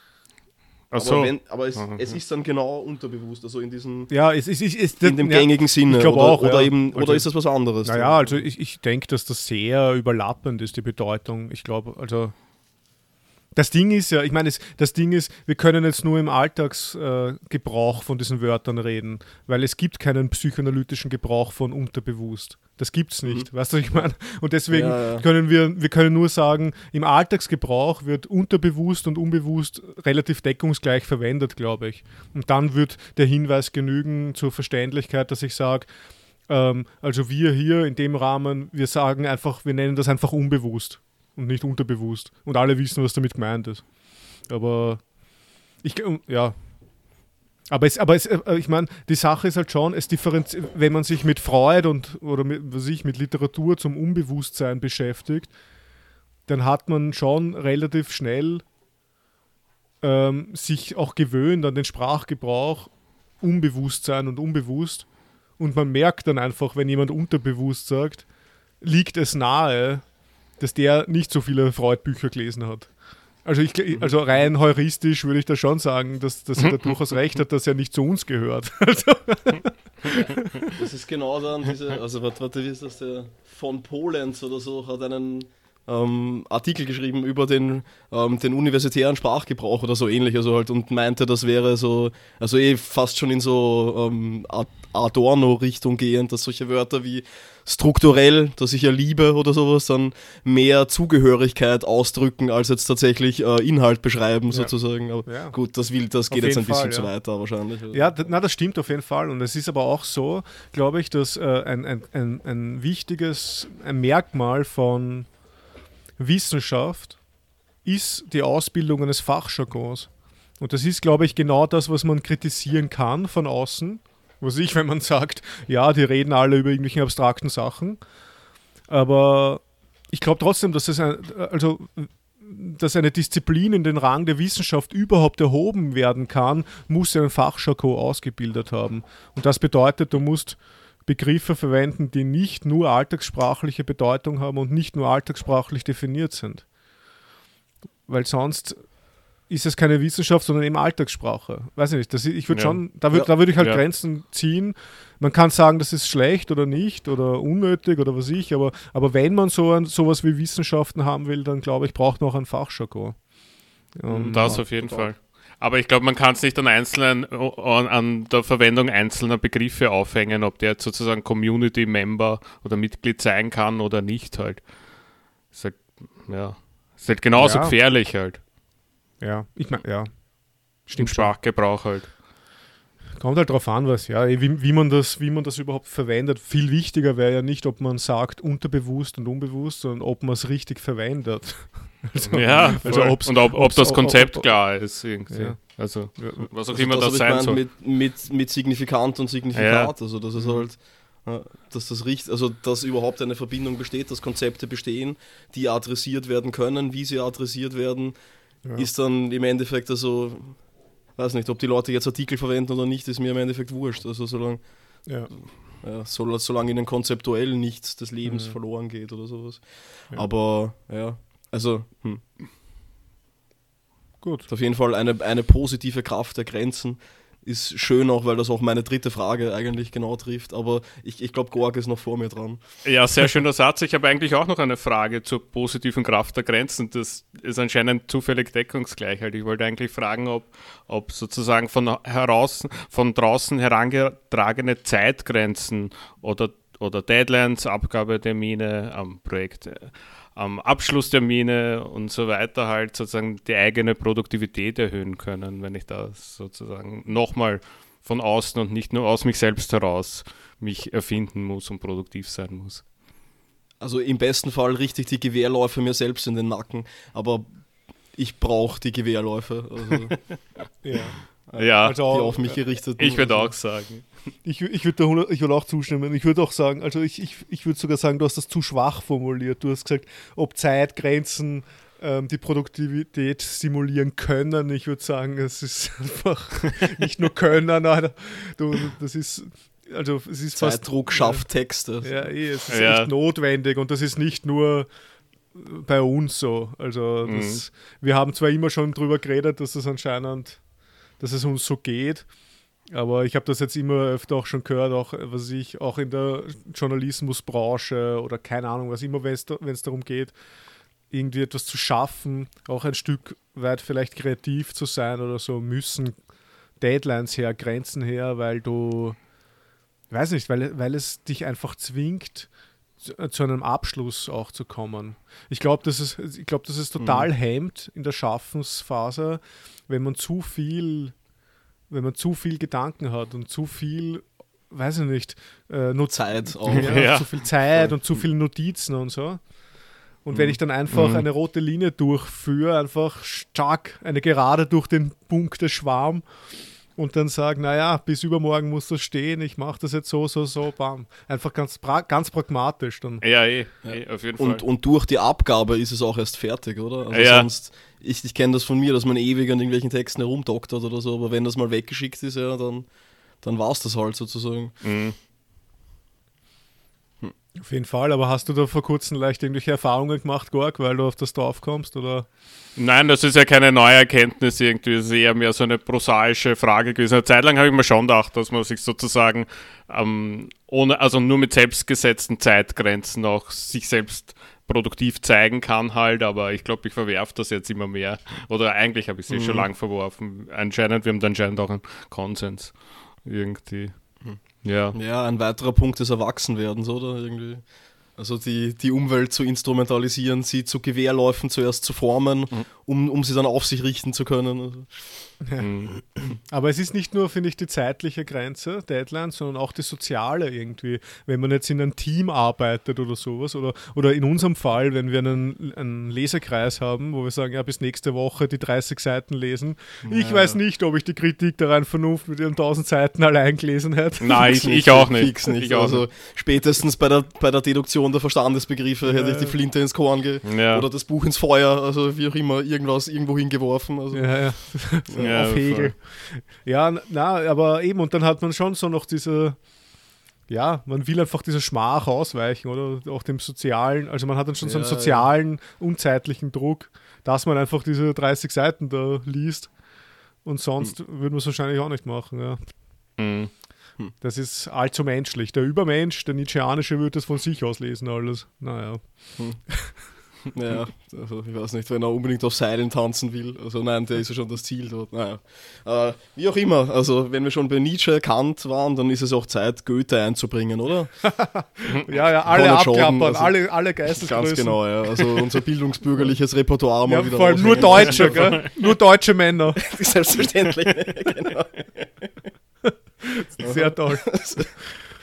Ach so. aber, wenn, aber es, es, ist dann genau unterbewusst, also in diesem ja, es, es, es, in dem gängigen ja, Sinne. Ich glaube auch. Oder, ja. eben, oder also, ist das was anderes? Naja, also ich, ich denke, dass das sehr überlappend ist, die Bedeutung. Ich glaube, also das Ding ist ja, ich meine, das Ding ist, wir können jetzt nur im Alltagsgebrauch äh, von diesen Wörtern reden, weil es gibt keinen psychoanalytischen Gebrauch von unterbewusst. Das gibt es nicht, mhm. weißt du, ich meine? Und deswegen ja, ja. können wir, wir können nur sagen, im Alltagsgebrauch wird unterbewusst und unbewusst relativ deckungsgleich verwendet, glaube ich. Und dann wird der Hinweis genügen zur Verständlichkeit, dass ich sage, ähm, also wir hier in dem Rahmen, wir sagen einfach, wir nennen das einfach unbewusst und nicht unterbewusst. Und alle wissen, was damit gemeint ist. Aber ich, ja. Aber, es, aber es, äh, ich meine, die Sache ist halt schon, es wenn man sich mit Freud und oder mit, was ich, mit Literatur zum Unbewusstsein beschäftigt, dann hat man schon relativ schnell ähm, sich auch gewöhnt an den Sprachgebrauch, Unbewusstsein und unbewusst. Und man merkt dann einfach, wenn jemand unterbewusst sagt, liegt es nahe, dass der nicht so viele Freud-Bücher gelesen hat. Also, ich, mhm. also rein heuristisch würde ich da schon sagen, dass, dass er da durchaus recht hat, dass er nicht zu uns gehört. Also. Das ist genau dann diese, also warte, wie ist das, der von Polenz oder so hat einen ähm, Artikel geschrieben über den, ähm, den universitären Sprachgebrauch oder so ähnlich, also halt und meinte, das wäre so, also eh fast schon in so ähm, Adorno-Richtung gehend, dass solche Wörter wie strukturell, dass ich ja liebe oder sowas, dann mehr Zugehörigkeit ausdrücken, als jetzt tatsächlich äh, Inhalt beschreiben, ja. sozusagen. Aber ja. gut, das, will, das geht jetzt ein bisschen Fall, zu weit wahrscheinlich. Ja, na, das stimmt auf jeden Fall. Und es ist aber auch so, glaube ich, dass äh, ein, ein, ein, ein wichtiges ein Merkmal von Wissenschaft ist die Ausbildung eines Fachjargons. Und das ist, glaube ich, genau das, was man kritisieren kann von außen. Was ich, wenn man sagt, ja, die reden alle über irgendwelche abstrakten Sachen. Aber ich glaube trotzdem, dass es ein, also dass eine Disziplin in den Rang der Wissenschaft überhaupt erhoben werden kann, muss ein Fachjargon ausgebildet haben. Und das bedeutet, du musst Begriffe verwenden, die nicht nur alltagssprachliche Bedeutung haben und nicht nur alltagssprachlich definiert sind. Weil sonst ist es keine Wissenschaft, sondern eben Alltagssprache. Weiß ich nicht, das, ich würde ja. schon, da würde ja. würd ich halt ja. Grenzen ziehen. Man kann sagen, das ist schlecht oder nicht oder unnötig oder was ich, aber, aber wenn man so ein, sowas wie Wissenschaften haben will, dann glaube ich, braucht man auch ein Fachjargon. das auf jeden Fall. Aber ich glaube, man kann es nicht an einzelnen, an, an, der Verwendung einzelner Begriffe aufhängen, ob der jetzt sozusagen Community-Member oder Mitglied sein kann oder nicht halt. Ist halt, ja. Ist halt genauso ja. gefährlich halt. Ja, ich meine, ja. Stimmt. Im Sprachgebrauch halt. Kommt halt drauf an, was, ja, wie, wie, man das, wie man das überhaupt verwendet. Viel wichtiger wäre ja nicht, ob man sagt unterbewusst und unbewusst, sondern ob man es richtig verwendet. Also, ja, also und ob, ob das Konzept ob, ob, klar ist. Ja. Also, was auch also immer das, das sein soll. Mit, mit, mit Signifikant und Signifikat, ja. also das ist halt dass das richtig, also dass überhaupt eine Verbindung besteht, dass Konzepte bestehen, die adressiert werden können, wie sie adressiert werden, ja. ist dann im Endeffekt also, weiß nicht, ob die Leute jetzt Artikel verwenden oder nicht, ist mir im Endeffekt wurscht. Also solange, ja. Ja, solange ihnen konzeptuell nichts des Lebens ja. verloren geht oder sowas. Aber ja, also, hm. Gut. Auf jeden Fall eine, eine positive Kraft der Grenzen. Ist schön auch, weil das auch meine dritte Frage eigentlich genau trifft. Aber ich, ich glaube, Gorg ist noch vor mir dran. Ja, sehr schöner Satz. Ich habe eigentlich auch noch eine Frage zur positiven Kraft der Grenzen. Das ist anscheinend zufällig Deckungsgleichheit. Ich wollte eigentlich fragen, ob, ob sozusagen von, heraus, von draußen herangetragene Zeitgrenzen oder, oder Deadlines, Abgabetermine am Projekt ähm, Abschlusstermine und so weiter halt sozusagen die eigene Produktivität erhöhen können, wenn ich da sozusagen nochmal von außen und nicht nur aus mich selbst heraus mich erfinden muss und produktiv sein muss. Also im besten Fall richte ich die Gewehrläufe mir selbst in den Nacken, aber ich brauche die Gewehrläufe. Also, ja. ja, also, die auf mich gerichtet Ich würde auch sagen. Ich, ich würde würd auch zustimmen. Ich würde auch sagen, also ich, ich, ich würde sogar sagen, du hast das zu schwach formuliert. Du hast gesagt, ob Zeitgrenzen ähm, die Produktivität simulieren können. Ich würde sagen, es ist einfach nicht nur können, du, das ist also es ist fast Druck schafft Texte. Ja, eh, es ist ja. echt notwendig und das ist nicht nur bei uns so. Also das, mhm. wir haben zwar immer schon drüber geredet, dass es anscheinend, dass es uns so geht. Aber ich habe das jetzt immer öfter auch schon gehört, auch was ich auch in der Journalismusbranche oder keine Ahnung, was immer, wenn es darum geht, irgendwie etwas zu schaffen, auch ein Stück weit vielleicht kreativ zu sein oder so, müssen Deadlines her, Grenzen her, weil du, weiß nicht, weil, weil es dich einfach zwingt, zu, einem Abschluss auch zu kommen. Ich glaube, dass es, ich glaube, dass es total mhm. hemmt in der Schaffensphase, wenn man zu viel wenn man zu viel Gedanken hat und zu viel, weiß ich nicht, äh, Not Zeit auch. Ja, ja. Zu viel Zeit und zu viele Notizen und so. Und mhm. wenn ich dann einfach mhm. eine rote Linie durchführe, einfach stark eine Gerade durch den Punkt des Schwarm und dann sagen, naja, bis übermorgen muss das stehen, ich mache das jetzt so, so, so, bam. Einfach ganz, pra ganz pragmatisch dann. Ja, eh, eh auf jeden Fall. Und, und durch die Abgabe ist es auch erst fertig, oder? Also ja. sonst, ich, ich kenne das von mir, dass man ewig an irgendwelchen Texten herumdoktert oder so, aber wenn das mal weggeschickt ist, ja, dann, dann war es das halt sozusagen. Mhm. Auf jeden Fall, aber hast du da vor kurzem leicht irgendwelche Erfahrungen gemacht, Gorg, weil du auf das drauf kommst? Oder? Nein, das ist ja keine neue Erkenntnis irgendwie, das ist eher mehr so eine prosaische Frage gewesen. Eine Zeit lang habe ich mir schon gedacht, dass man sich sozusagen ähm, ohne, also nur mit selbstgesetzten Zeitgrenzen auch sich selbst produktiv zeigen kann halt, aber ich glaube, ich verwerfe das jetzt immer mehr. Oder eigentlich habe ich es mhm. schon lange verworfen. Anscheinend, wir haben dann anscheinend auch einen Konsens irgendwie. Ja. Ja, ein weiterer Punkt des Erwachsenwerdens, oder? Irgendwie. Also die, die Umwelt zu instrumentalisieren, sie zu Gewehrläufen zuerst zu formen, mhm. um, um sie dann auf sich richten zu können. Also Mhm. Aber es ist nicht nur, finde ich, die zeitliche Grenze, Deadline, sondern auch die soziale irgendwie. Wenn man jetzt in einem Team arbeitet oder sowas, oder, oder in unserem Fall, wenn wir einen, einen Lesekreis haben, wo wir sagen, ja, bis nächste Woche die 30 Seiten lesen. Ja. Ich weiß nicht, ob ich die Kritik daran Vernunft mit ihren 1000 Seiten allein gelesen hätte. Nein, ich, ich auch nicht. Fix nicht. Ich also nicht. spätestens bei der, bei der Deduktion der Verstandesbegriffe ja. hätte ich die Flinte ins Korn ge ja. oder das Buch ins Feuer, also wie auch immer, irgendwas irgendwo hingeworfen. Also. Ja, ja. Ja, auf Hegel. Ja, na, aber eben, und dann hat man schon so noch diese, ja, man will einfach dieser Schmach ausweichen oder auch dem sozialen, also man hat dann schon ja, so einen sozialen, ja. unzeitlichen Druck, dass man einfach diese 30 Seiten da liest und sonst hm. würde man es wahrscheinlich auch nicht machen, ja. Hm. hm. Das ist allzu menschlich. Der Übermensch, der Nietzscheanische, würde das von sich aus lesen, alles. Naja. Hm. Naja, also ich weiß nicht, wenn er unbedingt auf Seilen tanzen will. Also nein, der ist ja schon das Ziel dort. Naja. Äh, wie auch immer, also wenn wir schon bei Nietzsche erkannt waren, dann ist es auch Zeit, Goethe einzubringen, oder? ja, ja, alle abklappern, also, alle, alle Geistesgrößen. Ganz genau, ja. Also unser bildungsbürgerliches Repertoire mal ja, wieder Vor allem nur Deutsche, gell? Nur deutsche Männer. Selbstverständlich, genau. Sehr toll.